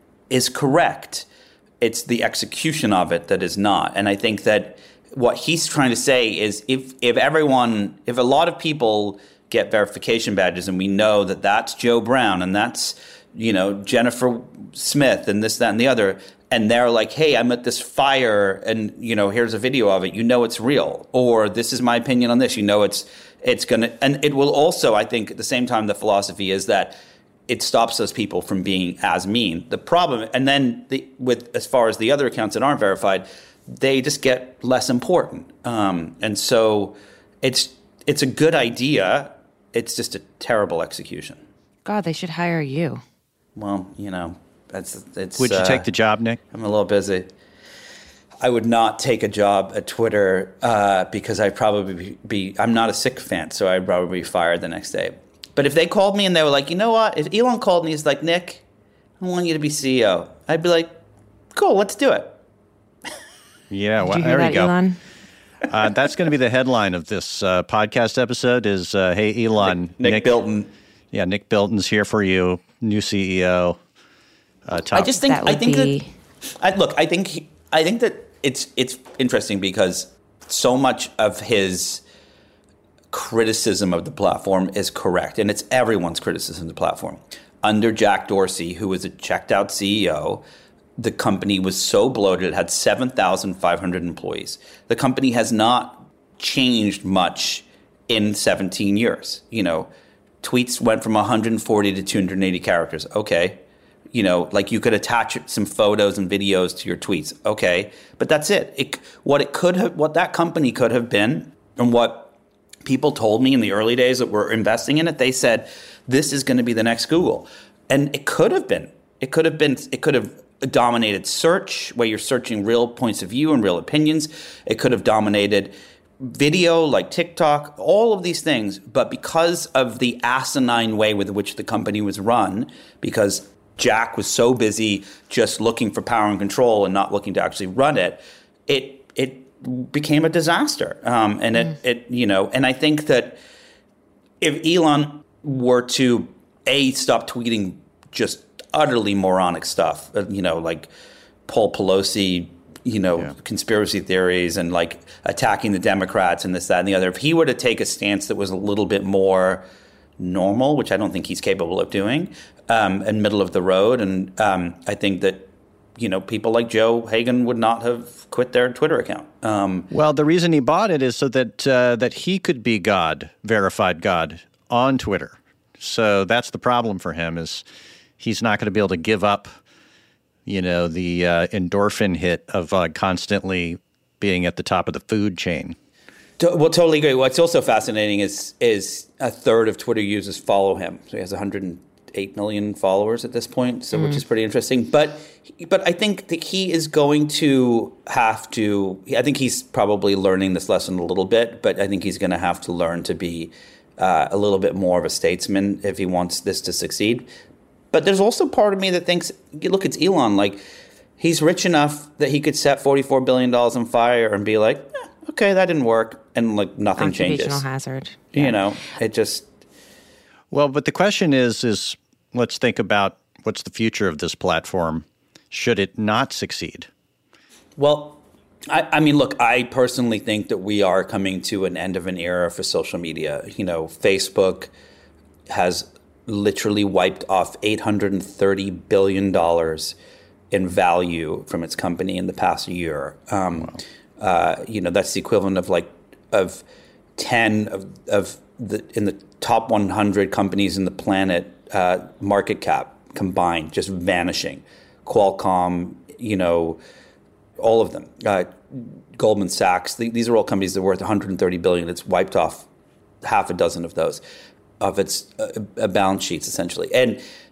is correct it's the execution of it that is not. And I think that what he's trying to say is if if everyone if a lot of people get verification badges and we know that that's Joe Brown and that's you know Jennifer Smith and this that and the other and they're like, "Hey, I'm at this fire, and you know, here's a video of it. You know, it's real." Or this is my opinion on this. You know, it's it's gonna, and it will also, I think, at the same time, the philosophy is that it stops those people from being as mean. The problem, and then the, with as far as the other accounts that aren't verified, they just get less important. Um, and so it's it's a good idea. It's just a terrible execution. God, they should hire you. Well, you know, that's it's. Would you uh, take the job, Nick? I'm a little busy. I would not take a job at Twitter uh, because I'd probably be, be. I'm not a sycophant, so I'd probably be fired the next day. But if they called me and they were like, you know what? If Elon called me, he's like, Nick, I want you to be CEO. I'd be like, cool, let's do it. Yeah, well, you there that, you go. Elon? Uh, that's going to be the headline of this uh, podcast episode. Is uh, Hey Elon, Nick, Bilton. Yeah, Nick Bilton's here for you, new CEO. Uh. I just think That I think be- that I, look. I think he, I think that it's it's interesting because so much of his criticism of the platform is correct, and it's everyone's criticism of the platform. Under Jack Dorsey, who was a checked out CEO, the company was so bloated it had seven thousand five hundred employees. The company has not changed much in seventeen years. You know, tweets went from 140 to 280 characters. Okay. You know, like you could attach some photos and videos to your tweets. Okay. But that's it. it what it could have, what that company could have been, and what people told me in the early days that were investing in it, they said, this is going to be the next Google. And it could have been. It could have been, it could have dominated search, where you're searching real points of view and real opinions. It could have dominated video like TikTok, all of these things. But because of the asinine way with which the company was run, because Jack was so busy just looking for power and control and not looking to actually run it, it it became a disaster. Um, and it it you know, and I think that if Elon were to a stop tweeting just utterly moronic stuff, uh, you know, like Paul Pelosi, you know, conspiracy theories and like attacking the Democrats and this, that, and the other. If he were to take a stance that was a little bit more normal, which I don't think he's capable of doing, um, and middle of the road, and um, I think that you know people like Joe Hagan would not have quit their Twitter account. Um, Well, the reason he bought it is so that uh, that he could be God, verified God on Twitter. So that's the problem for him is he's not going to be able to give up, you know, the uh, endorphin hit of uh, constantly being at the top of the food chain. To- Well, totally agree. What's also fascinating is is a third of Twitter users follow him. So he has 108 million followers at this point, so which is pretty interesting. But but I think that he is going to have to. I think he's probably learning this lesson a little bit, but I think he's going to have to learn to be uh, a little bit more of a statesman if he wants this to succeed. But there's also part of me that thinks, look, it's Elon. Like he's rich enough that he could set 44 billion dollars on fire and be like, eh, okay, that didn't work, and like nothing changes. hazard. You know, it just Well, but the question is is let's think about what's the future of this platform should it not succeed. Well, I, I mean, look, I personally think that we are coming to an end of an era for social media. You know, Facebook has literally wiped off $830 billion in value from its company in the past year. Um, uh, you know, that's the equivalent of like, of 10 of, of the, in the top 100 companies in the planet, uh, market cap combined, just vanishing. Qualcomm, you know, all of them. Uh, Goldman Sachs. th- these are all companies that are worth 130 billion. It's wiped off half a dozen of those of its uh, uh, balance sheets essentially, and